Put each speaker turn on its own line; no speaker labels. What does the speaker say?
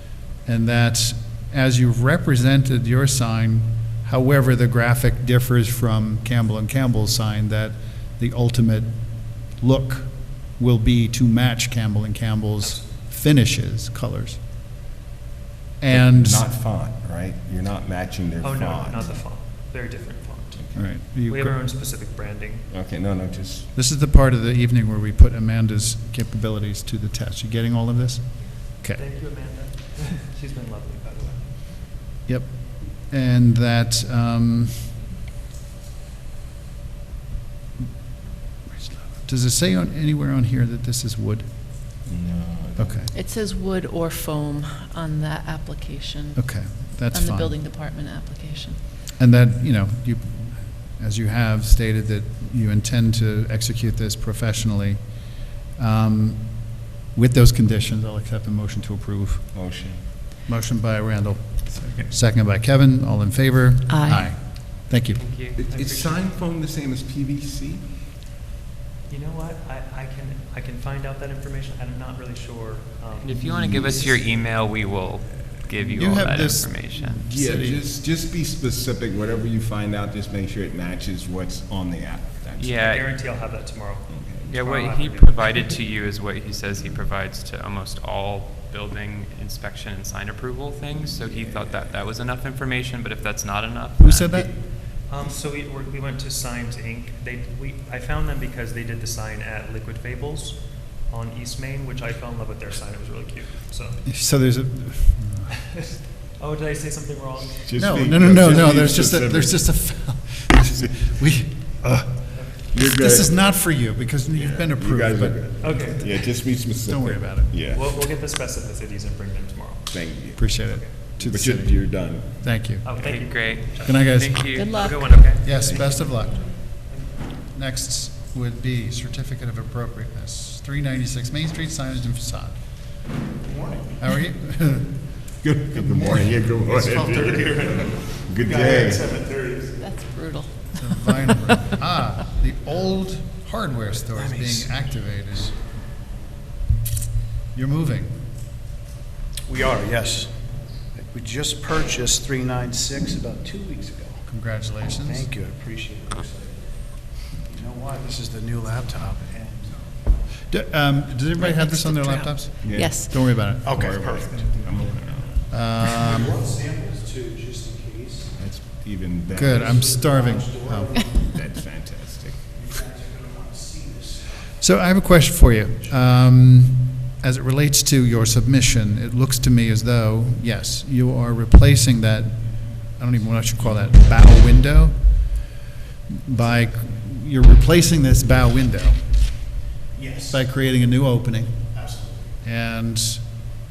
and that as you've represented your sign, however the graphic differs from Campbell and Campbell's sign, that the ultimate look will be to match Campbell and Campbell's finishes, colors. And,
Not font, right? You're not matching their
Oh,
font.
no, not the font. Very different font.
all right. you
We have
go-
our own specific branding.
Okay, no, no, just,
This is the part of the evening where we put Amanda's capabilities to the test. You getting all of this? Okay.
Thank you, Amanda. She's been lovely, by the way.
Yep. And that, um, where's Lava? does it say on, anywhere on here that this is wood?
no.
Okay,
It says wood or foam on that application,
okay, that's
on
fine.
the building department application.
And that, you know, you, as you have stated that you intend to execute this professionally, um, with those conditions, I'll accept the motion to approve.
Motion.
Motion by Randall, second by Kevin, all in favor?
Aye.
Thank you.
Thank you. I appreciate
Is sign foam the same as PVC?
it. You know what? I, I can, I can find out that information. I'm not really sure. um,
And if you want to give us your email, we will give you,
You
all
have
that
this-
information.
Yeah,
City.
just, just be specific, whatever you find out, just make sure it matches what's on the app. That's-
I
Yeah,
guarantee I'll have that tomorrow.
yeah.
Tomorrow
What he
afternoon.
provided to you is what he says he provides to almost all building inspection and sign approval things. So he thought that that was enough information, but if that's not enough,
Who
then-
said that?
Um, so we, we're- we went to Signs Inc. They, we, I found them because they did the sign at Liquid Fables on East Main, which I fell in love with their sign. It was really cute, so.
So there's a,
Oh, did I say something wrong?
Just
no,
be-
no, no, no,
be
no, there's just a, there's
specific.
just a, foul. we,
You're
this
good.
is not for you, because you've been
You guys
approved,
are
but
good.
Okay.
Yeah, just be specific.
don't worry about it.
We'll,
Yeah,
we'll get the specificities and bring them tomorrow.
thank you.
Appreciate it. To the
But you're,
city.
you're done.
Thank you.
Oh, thank
Okay,
you.
great.
Good night, guys.
Thank you.
Good luck.
Good one, okay?
Yes, best of luck. Next would be certificate of appropriateness, 396 Main Street, signage and facade. How are you?
Good, good morning, yeah, good morning. Good day.
That's brutal.
The Vine Room. Ah, the old hardware store is being activated. You're moving.
We are, yes. We just purchased 396 about two weeks ago.
Congratulations.
Thank you, I appreciate it. You know what, this is the new laptop, and...
Do- um, Does everybody have this on their laptops?
Yeah.
Yes.
Don't worry about it.
Okay, perfect.
Um,
One samples too, just in case.
That's even better.
Good, I'm starving. Oh.
That's fantastic.
So I have a question for you. Um, As it relates to your submission, it looks to me as though, yes, you are replacing that, I don't even know what I should call that, bow window by, you're replacing this bow window
Yes,
by creating a new opening
absolutely.
and